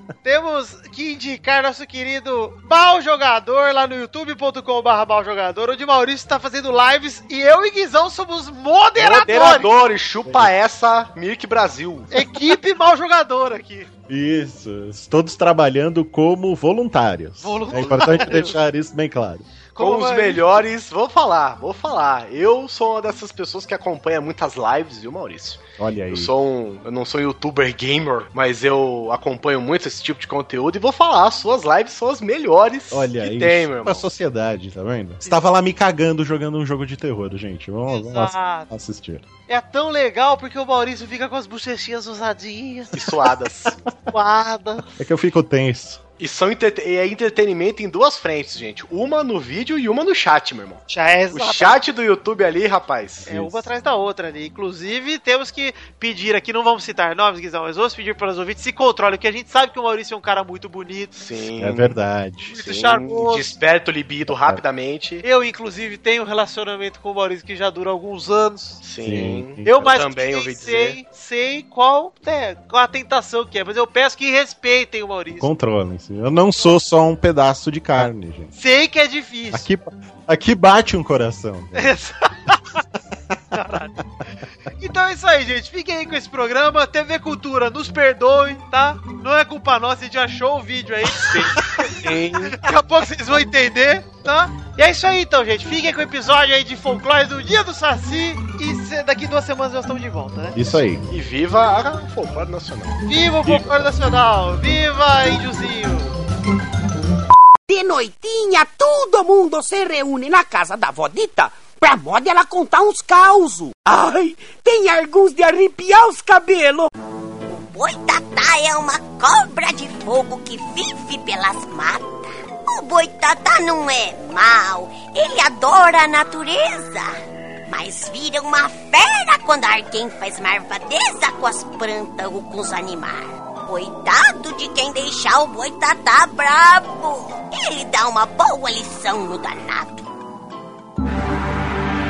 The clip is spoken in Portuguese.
Temos que indicar nosso querido Baljogador lá no youtube.com.br Baljogador, onde Maurício está fazendo lives e eu e Guizão somos moderadores. Moderadores, chupa essa, Mirk Brasil. Equipe mal jogadora aqui. Isso, todos trabalhando como voluntários. Voluntários. É importante deixar isso bem claro. Com os vai- melhores, vou falar, vou falar. Eu sou uma dessas pessoas que acompanha muitas lives, viu, Maurício? Olha aí. Eu sou um, eu não sou youtuber gamer, mas eu acompanho muito esse tipo de conteúdo e vou falar, suas lives são as melhores Olha que aí. tem, meu irmão. Pra sociedade, tá vendo? Estava lá me cagando jogando um jogo de terror, gente. Vamos, vamos ass- Exato. assistir. É tão legal porque o Maurício fica com as bochechinhas usadinhas, E suadas. suada. É que eu fico tenso. e são entrete- e é entretenimento em duas frentes, gente. Uma no vídeo e uma no chat, meu irmão. Já é O chat do YouTube ali, rapaz. É uma atrás da outra ali. Inclusive, temos que pedir aqui, não vamos citar nomes, Guizão, mas vamos pedir para os ouvintes se controlem, porque a gente sabe que o Maurício é um cara muito bonito, Sim. É verdade. É muito Sim, charmoso. Desperta o libido rapidamente. Eu, inclusive, tenho um relacionamento com o Maurício que já dura alguns anos. Sim. Sim. Eu, mais também que ouvi sei, sei, sei qual, é, qual a tentação que é, mas eu peço que respeitem o Maurício. Controlem-se. Eu não sou só um pedaço de carne, gente. Sei que é difícil. Aqui, aqui bate um coração. Caralho. Então é isso aí, gente. Fiquem aí com esse programa. TV Cultura, nos perdoem, tá? Não é culpa nossa, a gente achou o vídeo aí. Sim. Daqui a pouco vocês vão entender, tá? E é isso aí então, gente. Fiquem com o episódio aí de folclore do Dia do Saci. E se- daqui duas semanas nós estamos de volta, né? Isso aí. E viva a folclore nacional. Viva o folclore nacional! Viva Índiozinho! De noitinha, todo mundo se reúne na casa da vodita pra mó dela contar uns causos. Ai, tem alguns de arrepiar os cabelos. O boitatá é uma cobra de fogo que vive pelas matas. O boitatá não é mau, ele adora a natureza. Mas vira uma fera quando alguém faz marvadeza com as plantas ou com os animais. Coitado de quem deixar o boitatá brabo. Ele dá uma boa lição no danado.